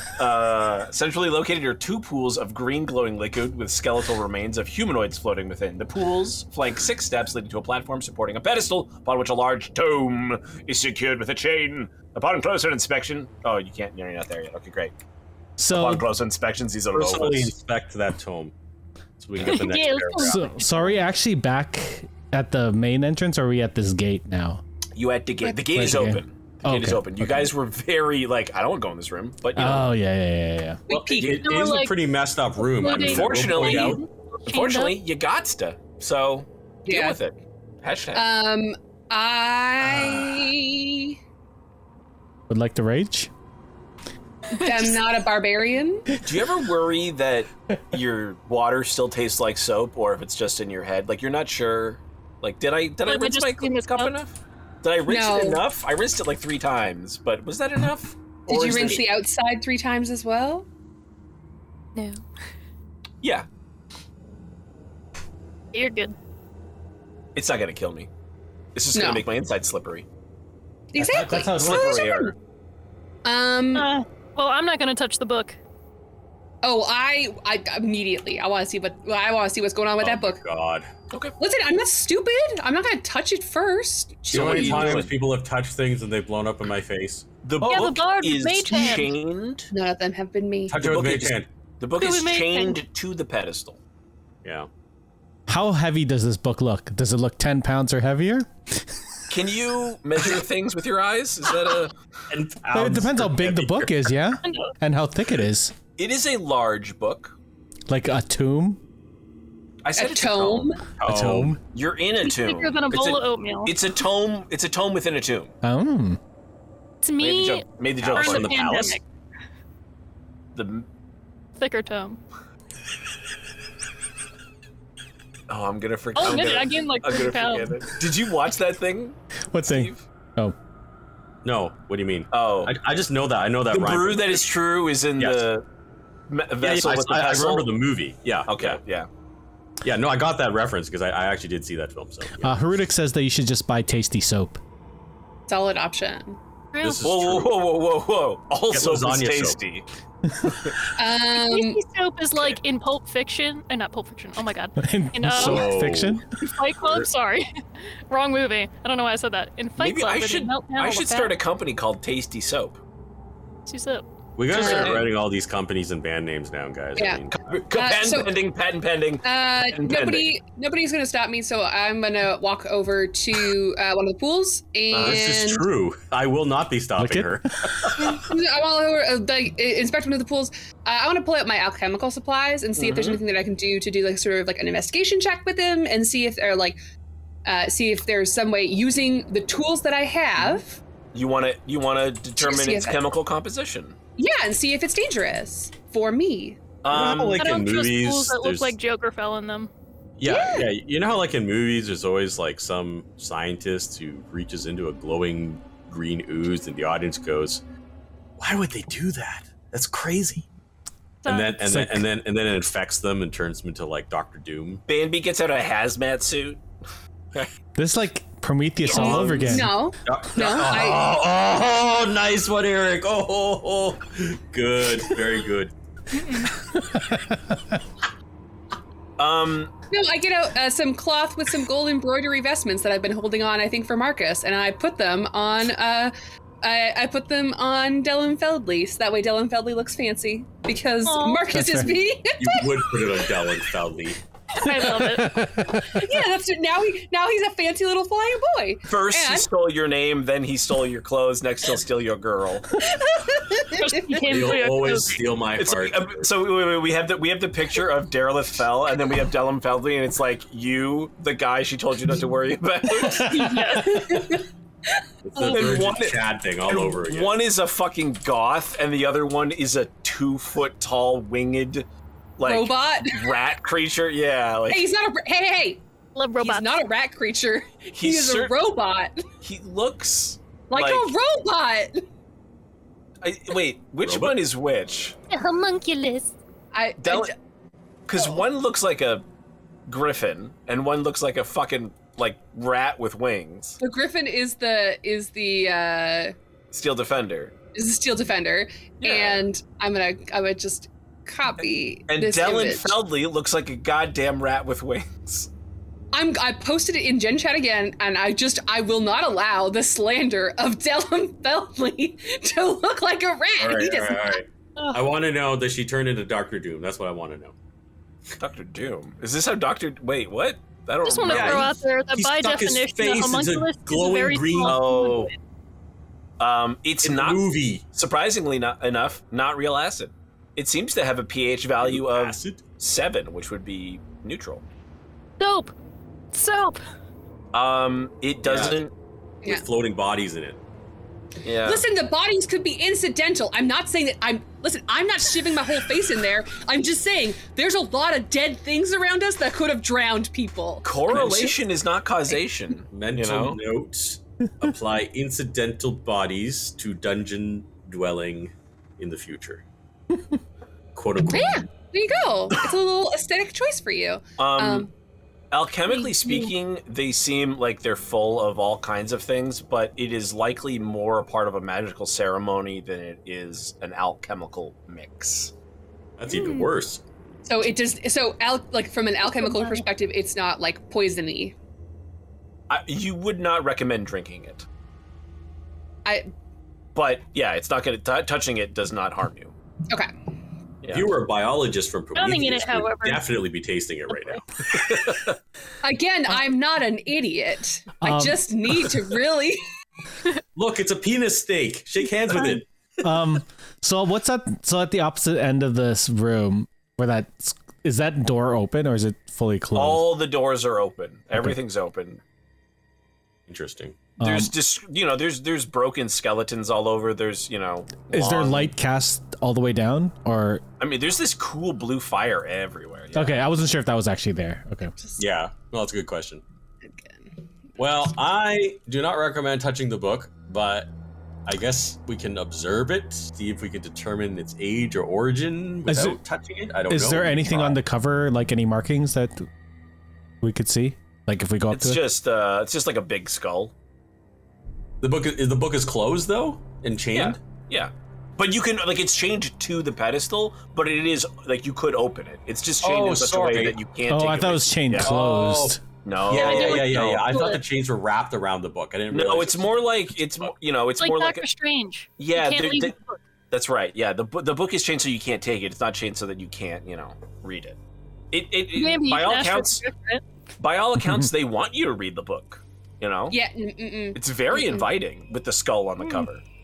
uh, centrally located are two pools of green glowing liquid with skeletal remains of humanoids floating within. The pools flank six steps leading to a platform supporting a pedestal upon which a large tome is secured with a chain. Upon closer inspection, oh, you can't, you're not there yet. Okay, great. So, Upon Oh. closer inspections, these are Personally lowest. inspect that tome, so we can get the next Yeah, let's go. paragraph. so so are we actually back at the main entrance? Or are we at this gate now? You at the gate. The gate Right, is okay. open. The gate is Okay, open. You okay. Uh, guys were very like, I don't want to go in this room, but you know, Oh yeah, yeah, yeah, yeah. We Well, peeked. It They were is a like pretty messed up room. I mean, floating- we'll point Unfortunately- out Unfortunately, you got to. So deal Yeah. with it. Hashtag. Um, I Would like to rage? am not a barbarian. Do you ever worry that your water still tastes like soap, or if it's just in your head? Like you're not sure. Like did I did I Wait, we rinse just my cleaned this cup up? enough? Did I rinse it No. enough? I rinsed it like three times, but was that enough? Did Or you is rinse there- the outside three times as well? No. Yeah, You're good. it's not gonna kill me. It's just No. gonna make my inside slippery. Exactly. That's how it's So there's no- slippery are. Um. Uh, well, I'm not gonna touch the book. Oh, I, I immediately. I want to see what. well, I want to see what's going on with Oh that my book. God. Okay. Listen, I'm not stupid. I'm not gonna touch it first. You know how what are many you times doing? people have touched things and they've blown up in my face? The Yeah, the book bard with is mage hand. chained. None of them have been me. Touch The it with book mage is- hand. The book Who is made hand? chained to the pedestal. Yeah. How heavy does this book look? Does it look 10 pounds or heavier? Can you measure things with your eyes? Is that a? it depends how big the book is, yeah? And how thick it is. It is a large book. Like a tomb? I said A it's tome. A tome. A Oh. tomb? You're in a It's tomb. bigger than a It's bowl of oatmeal. It's a tome. It's a tome within a tomb. Oh. to Made the me, joke. Made the joke. during House sorry. on the the palace? pandemic, The- thicker tome. oh, I'm gonna forget. Oh, I'm no, gonna, I gained like I'm gonna 30 forget pounds. it. Did you watch that thing? What thing? Steve? Oh. No, what do you mean? Oh, I, I just know that. I know that the rhyme. brew that is true is in Yes. the me- Yeah, yeah, vessel I, with the I- I vessel. remember the movie. Yeah. Okay, yeah. Yeah, yeah, no, I got that reference because I, I actually did see that film. So yeah. Uh, Harudik says that you should just buy tasty soap. Solid option. Real. this is Whoa, whoa, true. whoa, whoa, whoa, whoa! Also, was lasagna tasty. Um. Tasty soap is like in Pulp Fiction, and not Pulp Fiction. Oh my God, You know- soap fiction? Fight Club. Sorry, wrong movie. I don't know why I said that. In Fight Maybe Club, I where they should. melt down I all should the start a company called Tasty Soap. Tasty soap. We gotta Sure. start writing all these companies and band names down, guys. Yeah. I mean, Uh, patent so- pending. Patent pending. Uh, Pending. nobody, nobody's gonna stop me, so I'm gonna walk over to uh, one of the pools and Uh, this is true. I will not be Lick stopping it? her. I want to over, uh, like i- inspect one of the pools. Uh, I want to pull out my alchemical supplies and see if there's Mm-hmm. Mhm. anything that I can do to do like sort of like an investigation check with them and see if they're like, uh, see if there's some way using the tools that I Mm-hmm. have, You want to. You want to determine See its if I- chemical composition. yeah, and see if it's dangerous for me. Um, I like in don't trust movies, fools that there's- look like Joker fell in them. Yeah, yeah, You know how, like in movies, there's always like some scientist who reaches into a glowing green ooze, and the audience goes, "Why would they do that? That's crazy." And then, and then, Sick. and then, and then it infects them and turns them into like Doctor Doom. Bambi gets out a hazmat suit. This is like Prometheus all Um, over again. No, no, oh, I, oh, oh, nice one, Eric. Oh, oh, oh. good, very good. Um, no, I get out uh, some cloth with some gold embroidery vestments that I've been holding on, I think, for Marcus, and I put them on. Uh, I, I put them on Dellen Feldley, so that way Dellen Feldley looks fancy because Aw. Marcus That's is right. me. You would put it on Dallin Fowley. I love it. yeah, that's it. Now he now he's a fancy little flying boy. first he And- stole your name, then he stole your clothes. Next he'll steal your girl. Just became You'll clear. always steal my It's, heart. uh, so wait, wait, we have the we have the picture of Derelith Fell, and then we have Dellum Feldley, and it's like you, the guy she told you not to worry about. it's the and Virgin one- Chad thing all And over again. One is a fucking goth, and the other one is a two foot tall winged, like robot. rat creature. Yeah, like Hey, he's not a hey hey. hey. Love robots. He's not a rat creature. He He's is cer- a robot, he looks like, a Like- robot. I, wait, which Robot? one is which? a homunculus. I, I Because Oh. one looks like a griffin, and one looks like a fucking like rat with wings. the Griffin is the is the uh Steel Defender. is the steel defender, Yeah. and I'm gonna I would just copy And this Dellen image. Feldley looks like a goddamn rat with wings. I'm I posted it in Gen Chat again, and I just I will not allow the slander of Dellen Feldley to look like a rat. All right, he does all right, all right. I want to know that she turned into Doctor Doom. That's what I want to know. Doctor Doom. Is this how Doctor? Wait, what? I don't Just want to remember. throw out there that he by stuck his definition, face a into homunculus is a glowing very green- small. Oh. Um, it's In the not movie. surprisingly not enough not real acid. It seems to have a pH value of acid. seven, which would be neutral. Soap! Soap! Um, it doesn't. Yeah. with floating bodies in it. Yeah. Listen, the bodies could be incidental. I'm not saying that I'm. Listen, I'm not shoving my whole face in there. I'm just saying there's a lot of dead things around us that could have drowned people. Correlation is not causation. Mental you know? note: apply incidental bodies to dungeon dwelling in the future. Quote unquote. Yeah, there you go. It's a little aesthetic choice for you. Um, Um, alchemically we- speaking, they seem like they're full of all kinds of things, but it is likely more a part of a magical ceremony than it is an alchemical mix. That's even worse. So it just so al- like from an alchemical perspective, it's not like poisony. I, you would not recommend drinking it, I but yeah, it's not going to touching it does not harm you. okay. Yeah. If you were a biologist from Nothing in Prometheus, it, you would however. definitely be tasting it right now. Again, I'm not an idiot. I Um, just need to really. Look, it's a penis steak. Shake hands with it. Um. So what's that? So at the opposite end of this room, where that is that door open or is it fully closed? All the doors are open. Everything's open. Interesting. Um, There's just you know there's there's broken skeletons all over. There's you know is there long- light cast all the way down or? I mean there's this cool blue fire everywhere. yeah. Okay, I wasn't sure if that was actually there. Okay. Yeah. Well, that's a good question. Well, I do not recommend touching the book, but I guess we can observe it, see if we can determine its age or origin Is without touching it. Oh, I don't know. Is there anything on the cover, like any markings that we could see? Like if we go up It's to it? just uh it's just like a big skull. the book? Is the book is closed though and chained? Yeah. But you can like it's chained to the pedestal, but it is like you could open it. It's just chained Oh, in such sorry. a way that you can't. Oh, take I it thought it with was you. chain Yeah. Oh. closed. No. Yeah, no, yeah, yeah, it's yeah, yeah. I not. thought the chains were wrapped around the book. I didn't. No, realize it's it. more like it's mo- you know it's It's like more like Doctor a, Strange. You yeah. can't there- leave there- the book. that's right. Yeah, the bu- the book is chained so you can't take it. It's not chained so that you can't you know read it. It, it, it- Maybe you by can all ask for accounts, different. by all accounts, they want you to read the book. You know, Yeah. mm, mm, mm. it's very Mm-hmm. inviting with the skull on the Mm. cover.